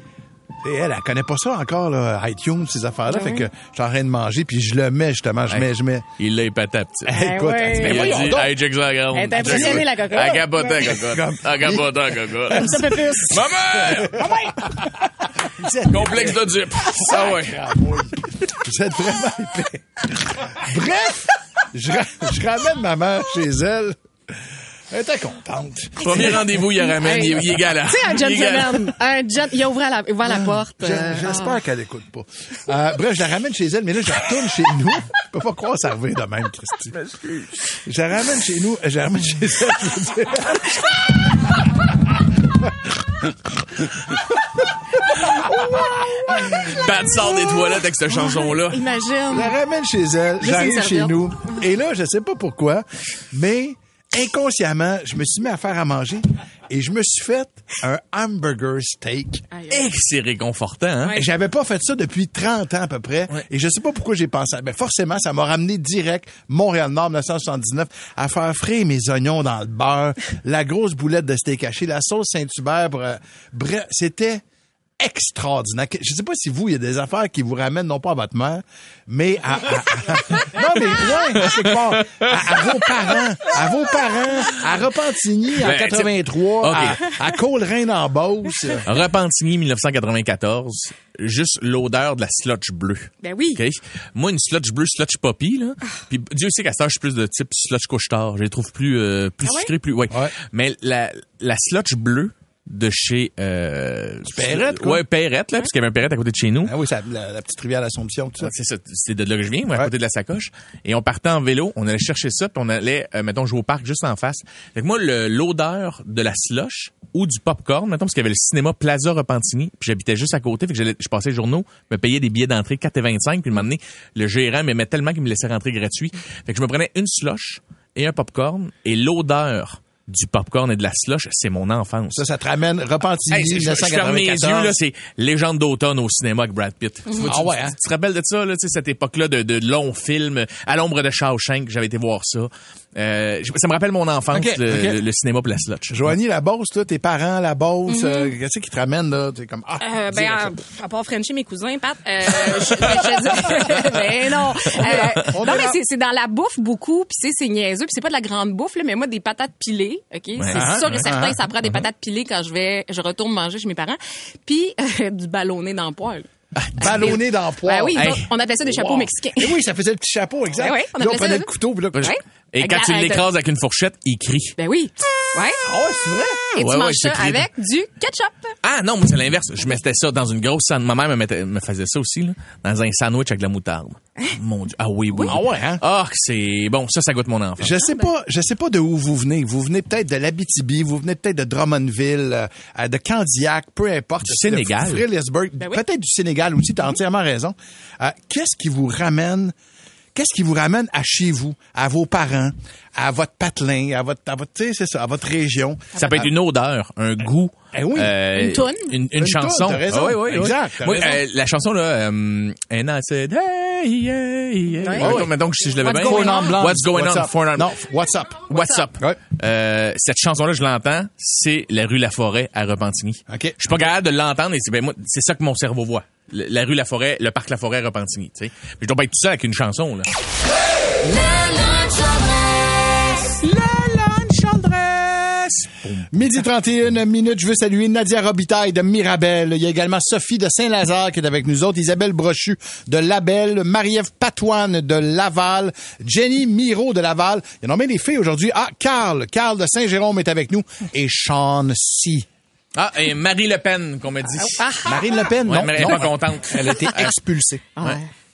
Et elle, elle connaît pas ça encore, là, iTunes, ces affaires-là. Ben fait oui. que je suis en train de manger, puis je le mets, justement, je mets, je mets. Il l'a épaté, la petite. Hey, écoute, ouais. elle dit, Il mais a voyons dit, donc. hey, check ça, la Elle est impressionnée, la cocotte. Elle capotait, la cocotte. Elle capotait, la Comme cocotte. ça, Pépus. Maman! Complexe de dupe. Ah ouais. Vous êtes vraiment épais. Bref, je, ra- je ramène ma mère chez elle. Elle était contente. Premier rendez-vous, il ramène, il, il est galant. Tu sais, un Il est Ah. galant. gentleman. Un gent... Il a ouvert la, il a ouvert la porte. J'ai- euh, J'espère ah. qu'elle n'écoute pas. Euh, bref, je la ramène chez elle, mais là, je la retourne chez nous. Je peux pas croire que ça revient de même, Christy. Je la ramène chez nous, je la ramène chez elle, je veux dire. Pat sort des toilettes avec cette chanson-là. Je euh, Imagine. la ramène chez elle, Juste une j'arrive serviette. chez nous. Et là, je sais pas pourquoi, mais inconsciemment, je me suis mis à faire à manger et je me suis fait un hamburger steak. Eh, c'est réconfortant, hein? Ouais. Et J'avais pas fait ça depuis 30 ans à peu près. Ouais. Et je sais pas pourquoi j'ai pensé. à- Ben forcément, ça m'a ramené direct Montréal-Nord 1979 à faire frire mes oignons dans le beurre, la grosse boulette de steak haché, la sauce Saint-Hubert. pour, euh, bref, c'était extraordinaire. Que- Je sais pas si vous, il y a des affaires qui vous ramènent non pas à votre mère, mais à... à- à- non, mais ouais, c'est bon. À, à vos parents, à vos parents, à Repentigny en Ben, 83, t'sais- à, à Coleraine-en-Beauce. Repentigny 1994, juste l'odeur de la slotch bleue. Ben oui. Ah. OK? Moi, une slotch bleue, slotch poppy, là. Puis Dieu sait qu'à cette heure, je suis plus de type slotch couche-tard. Je les trouve plus, euh, plus Ah ouais? sucrés, plus. Ouais. Ouais. Mais la, la slotch bleue de chez. Euh, Perrette, quoi. Ouais, Perrette, là, parce qu'il y avait un Perrette à côté de chez nous. Ah oui, ça- la, la petite rivière l'Assomption, tout ça. Ah, C'est ça, c'est de là que je viens, moi, à Ouais. côté de la sacoche. Et on partait en vélo, on allait chercher ça, puis on allait, euh, mettons, jouer au parc juste en face. Fait que moi, le- l'odeur de la slush ou du popcorn, mettons, parce qu'il y avait le cinéma Plaza Repentigny, puis j'habitais juste à côté, fait que j'allais- je passais les journaux, me payais des billets d'entrée 4,25, puis un moment donné, le gérant m'aimait tellement qu'il me laissait rentrer gratuit. Fait que je me prenais une slush et un popcorn, et l'odeur du popcorn et de la slush, c'est mon enfance. Ça, ça te ramène Repentigny, Hey, c'est- je, je ferme les yeux, 1994. là, c'est Légende d'automne au cinéma avec Brad Pitt. Tu, vois, tu- Ah ouais, hein? tu- tu te rappelles de ça, là, tu sais, cette époque-là de, de longs films, à l'ombre de Shawshank, j'avais été voir ça. Euh, je- ça me rappelle mon enfance, Ok, le, ok. le- le cinéma pour la slotch. Joanie, la Beauce, toi, tes parents, la Beauce, euh, qu'est-ce qui te ramène, là? T'es comme, ah, Mhm. Euh, ben, direct, là. à, à part Frenchie, mes cousins, Pat, euh, je, je- je- ben non. Euh, On est non, mais là. c'est, c'est dans la bouffe beaucoup, puis c'est, c'est niaiseux, puis c'est pas de la grande bouffe, là, mais moi, des patates pilées, OK? c'est Ah, sûr et ah, certain, ah, ça prend des patates pilées quand je vais, je retourne manger chez mes parents, puis euh, du ballonné dans le poêle. ballonné dans le poire. Ben oui, Hey. on appelait ça des chapeaux Wow. mexicains. Eh oui, ça faisait le petit chapeau, exact. Ben oui, on Puis là, on appelait ça prenait le- le couteau, puis là, Ouais. Et quand Avec tu la- l'écrases avec une fourchette, il crie. Ben oui. Ouais. ah ouais, c'est vrai? Et ouais, tu ouais, manges je ça te crie. avec du ketchup. Ah non, moi c'est l'inverse. Je mettais ça dans une grosse sandwich. Ma mère me, mettait- me faisait ça aussi, là, dans un sandwich avec de la moutarde. Hein? Mon Dieu. Ah oui, oui. Ah ouais, hein? Ah, que c'est bon. Ça, ça goûte mon enfance. Je sais pas, je sais pas de où vous venez. Vous venez peut-être de l'Abitibi, vous venez peut-être de Drummondville, euh, euh, de Candiac, peu importe. Du Sénégal. De Frélisberg, Ben oui. peut-être du Sénégal aussi, t'as entièrement raison. Euh, qu'est-ce qui vous ramène, qu'est-ce qui vous ramène à chez vous, à vos parents, à votre patelin, à votre, à votre, tu sais, c'est ça, à votre région? Euh, Ça peut être une odeur, un goût. euh, Eh oui. Une toune. Une, une Une chanson. toune, t'as raison. Ah oui, oui, oui. Exact, t'as Moi, raison. euh, la chanson, là, euh, and I said, hey, hey, hey. Ouais. Mettons- mettons que si je l'avais What's bien. going on, Blonde? What's going What's on? up? Foreign Arm- Non, what's up? What's up? Ouais. Euh, cette chanson-là, je l'entends, c'est la rue La Forêt à Repentigny. OK. Je suis pas capable de l'entendre et c'est ben, moi, c'est ça que mon cerveau voit. Le- la rue La Forêt, le parc La Forêt à Repentigny, tu sais. Mais Je dois pas être tout seul avec une chanson là. Midi 31 minutes, je veux saluer Nadia Robitaille de Mirabel. Il y a également Sophie de Saint-Lazare qui est avec nous autres, Isabelle Brochu de Label, Marie-Ève Patoine de Laval, Jenny Miro de Laval. Il y en a bien des filles aujourd'hui. Ah, Carl, Carl de Saint-Jérôme est avec nous et Sean C. Ah, et Marie Le Pen qu'on me dit. Ah, Marine Le Pen, Ouais, non, mais elle est non, pas contente. Elle a été expulsée. Ouais.